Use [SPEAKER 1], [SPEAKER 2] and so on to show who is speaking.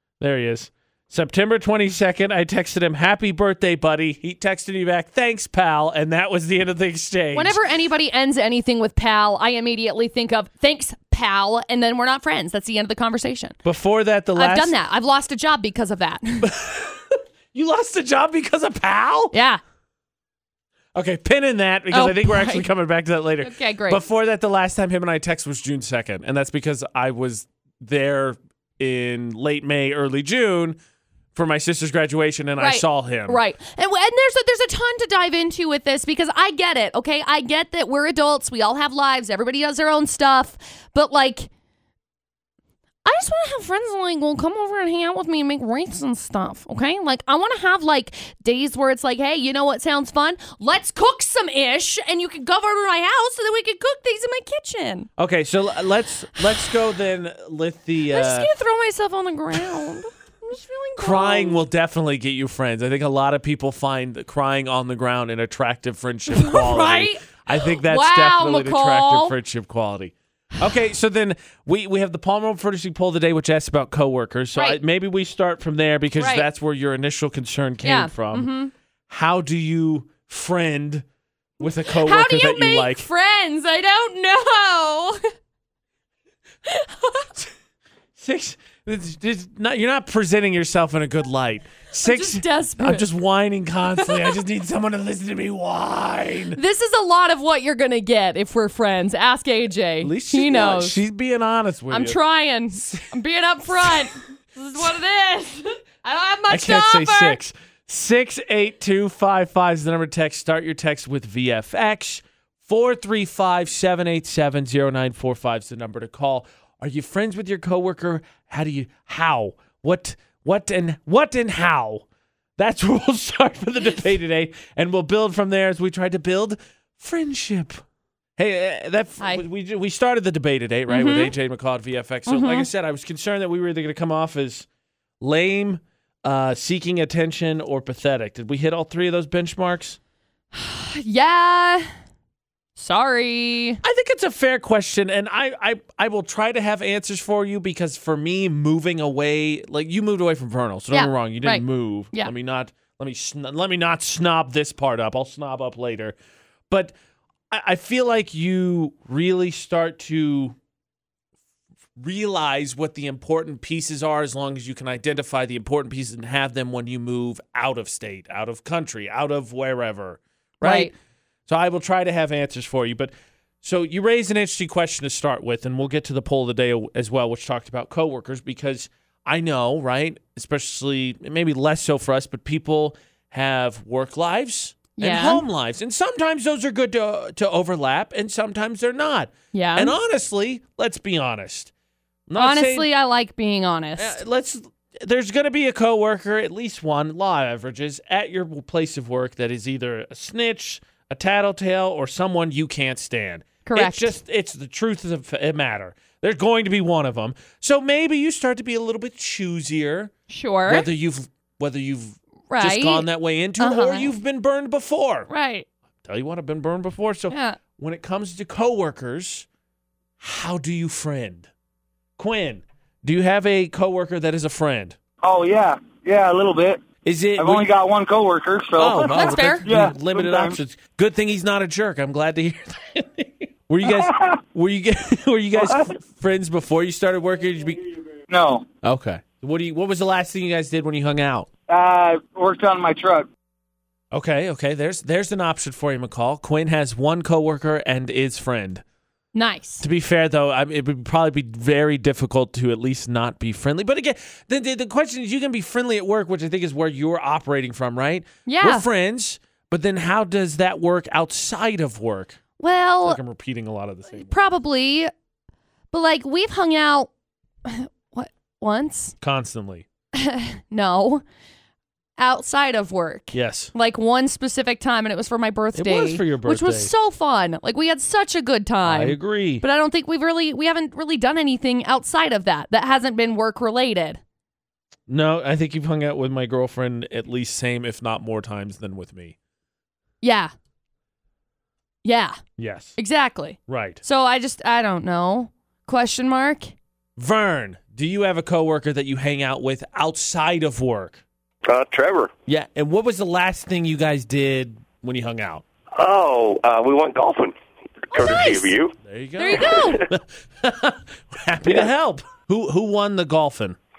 [SPEAKER 1] There he is. September 22nd, I texted him, Happy birthday, buddy. He texted me back, Thanks, pal. And that was the end of the exchange.
[SPEAKER 2] Whenever anybody ends anything with pal, I immediately think of thanks, pal, and then we're not friends. That's the end of the conversation.
[SPEAKER 1] Before that, the last.
[SPEAKER 2] I've done that. I've lost a job because of that.
[SPEAKER 1] You lost a job because of pal?
[SPEAKER 2] yeah.
[SPEAKER 1] Okay, pin in that because
[SPEAKER 2] Oh,
[SPEAKER 1] I think we're actually
[SPEAKER 2] right.
[SPEAKER 1] coming back to that later.
[SPEAKER 2] Okay, great.
[SPEAKER 1] Before that, the last time him and I text was June 2nd. And that's because I was there in late May, early June for my sister's graduation and I
[SPEAKER 2] Right.
[SPEAKER 1] saw him.
[SPEAKER 2] Right. And, and there's a, there's a ton to dive into with this because I get it. Okay, I get that we're adults. We all have lives. Everybody does their own stuff. But like, I just want to have friends that like will come over and hang out with me and make raves and stuff. Okay, like I want to have like days where it's like, hey, you know what sounds fun? Let's cook some ish, and you can go over to my house so that we can cook things in my kitchen.
[SPEAKER 1] Okay, so l- let's let's go then with the
[SPEAKER 2] I'm just
[SPEAKER 1] uh,
[SPEAKER 2] gonna throw myself on the ground. I'm just feeling
[SPEAKER 1] crying
[SPEAKER 2] dumb.
[SPEAKER 1] will definitely get you friends. I think a lot of people find the crying on the ground an attractive friendship quality.
[SPEAKER 2] Right?
[SPEAKER 1] I think that's
[SPEAKER 2] Wow,
[SPEAKER 1] definitely an attractive
[SPEAKER 2] McCall.
[SPEAKER 1] friendship qualty. Okay, so then we, we have the Palmer Road Furnishing poll of the day, which asks about coworkers. So
[SPEAKER 2] Right.
[SPEAKER 1] I, maybe we start from there because
[SPEAKER 2] Right.
[SPEAKER 1] that's where your initial concern came
[SPEAKER 2] Yeah, mm-hmm.
[SPEAKER 1] from. How do you friend with a coworker
[SPEAKER 2] How do you
[SPEAKER 1] that
[SPEAKER 2] make
[SPEAKER 1] you like?
[SPEAKER 2] friends? I don't know.
[SPEAKER 1] Six. This, this, not, you're not presenting yourself in a good light. 6
[SPEAKER 2] just desperate.
[SPEAKER 1] I'm just whining constantly. I just need someone to listen to me whine.
[SPEAKER 2] This is a lot of what you're gonna get if we're friends. Ask AJ.
[SPEAKER 1] At least
[SPEAKER 2] he
[SPEAKER 1] she's not-
[SPEAKER 2] knows.
[SPEAKER 1] she's being honest with
[SPEAKER 2] I'm
[SPEAKER 1] you.
[SPEAKER 2] trying. I'm being up front. this is what it is. I don't have much
[SPEAKER 1] I can't
[SPEAKER 2] to
[SPEAKER 1] say
[SPEAKER 2] offer.
[SPEAKER 1] six. Six eight two five five is the number to text. Start your text with VFX. Four three five seven eight seven zero nine four five is the number to call. Are you friends with your coworker? How do you how? What what and what and how? That's where we'll start for the debate today, and we'll build from there as we try to build friendship. Hey, uh, that
[SPEAKER 2] Hi.
[SPEAKER 1] we we- we started the debate today, right, with AJ McCall at VFX. So, like I said, I was concerned that we were either going to come off as lame, uh, seeking attention, or pathetic. Did we hit all three of those benchmarks?
[SPEAKER 2] Yeah. Sorry.
[SPEAKER 1] I think it's a fair question, and I, I, I will try to have answers for you because for me, moving away, like you moved away from Vernal, so don't get
[SPEAKER 2] Yeah,
[SPEAKER 1] me wrong, you didn't
[SPEAKER 2] right.
[SPEAKER 1] move.
[SPEAKER 2] Yeah.
[SPEAKER 1] Let me not let me sn- let me not snob this part up. I'll snob up later, but I, I feel like you really start to realize what the important pieces are as long as you can identify the important pieces and have them when you move out of state, out of country, out of wherever. right. So I will try to have answers for you. But so you raise an interesting question to start with, and we'll get to the poll of the day as well, which talked about coworkers because I know, right? Especially maybe less so for us, but people have work lives and
[SPEAKER 2] Yeah.
[SPEAKER 1] home lives, and sometimes those are good to to overlap, and sometimes they're not.
[SPEAKER 2] Yeah.
[SPEAKER 1] And honestly, let's be honest. I'm not saying-
[SPEAKER 2] Honestly, I like being honest.
[SPEAKER 1] uh, let's there's going to be a coworker at least one law averages at your place of work that is either a snitch a tattletale or someone you can't stand
[SPEAKER 2] Correct.
[SPEAKER 1] it's just it's the truth of the matter there's going to be one of them so maybe you start to be a little bit choosier
[SPEAKER 2] sure.
[SPEAKER 1] whether you've whether you've
[SPEAKER 2] right.
[SPEAKER 1] just gone that way into it
[SPEAKER 2] Uh-huh.
[SPEAKER 1] or you've been burned before
[SPEAKER 2] right.
[SPEAKER 1] tell you what i've been burned before so
[SPEAKER 2] Yeah.
[SPEAKER 1] when it comes to coworkers, how do you friend? Quinn, do you have a coworker that is a friend?
[SPEAKER 3] Oh yeah, yeah, a little bit.
[SPEAKER 1] Is it?
[SPEAKER 3] I've only got one coworker, so
[SPEAKER 1] oh, no,
[SPEAKER 2] That's fair.
[SPEAKER 3] Yeah,
[SPEAKER 1] limited
[SPEAKER 3] sometimes.
[SPEAKER 1] options. Good thing he's not a jerk. I'm glad to hear that. were you guys? Were you guys? Were you guys f- friends before you started working? Did you be-
[SPEAKER 3] no.
[SPEAKER 1] okay. What do you? What was the last thing you guys did when you hung out?
[SPEAKER 3] I worked on my truck.
[SPEAKER 1] Okay, okay. There's there's an option for you, McCall. Quinn has one coworker and is friend.
[SPEAKER 2] Nice.
[SPEAKER 1] To be fair, though, I mean, it would probably be very difficult to at least not be friendly. But again, the, the, the question is you can be friendly at work, which I think is where you're operating from, right?
[SPEAKER 2] Yeah.
[SPEAKER 1] We're friends, but then how does that work outside of work?
[SPEAKER 2] Well,
[SPEAKER 1] like I'm repeating a lot of the same
[SPEAKER 2] probably. But like we've hung out what once?
[SPEAKER 1] constantly.
[SPEAKER 2] No. outside of work.
[SPEAKER 1] Yes.
[SPEAKER 2] Like one specific time, and it was for my birthday.
[SPEAKER 1] for your
[SPEAKER 2] which was
[SPEAKER 1] birthday.
[SPEAKER 2] so fun. Like we had such a good time.
[SPEAKER 1] I agree.
[SPEAKER 2] But I don't think we've really we haven't really done anything outside of that that hasn't been work related.
[SPEAKER 1] no, I think you've hung out with my girlfriend at least same, if not more times than with me.
[SPEAKER 2] Yeah. Yeah,
[SPEAKER 1] Yes.
[SPEAKER 2] exactly.
[SPEAKER 1] Right.
[SPEAKER 2] So I just I don't know. Question mark?
[SPEAKER 1] Vern, do you have a coworker that you hang out with outside of work?
[SPEAKER 4] Uh, Trevor.
[SPEAKER 1] Yeah. And what was the last thing you guys did when you hung out?
[SPEAKER 4] Oh, uh, we went golfing. Courtesy
[SPEAKER 2] nice.
[SPEAKER 4] of you.
[SPEAKER 1] There you go.
[SPEAKER 2] There you go.
[SPEAKER 1] Happy to help. Who who won the golfing?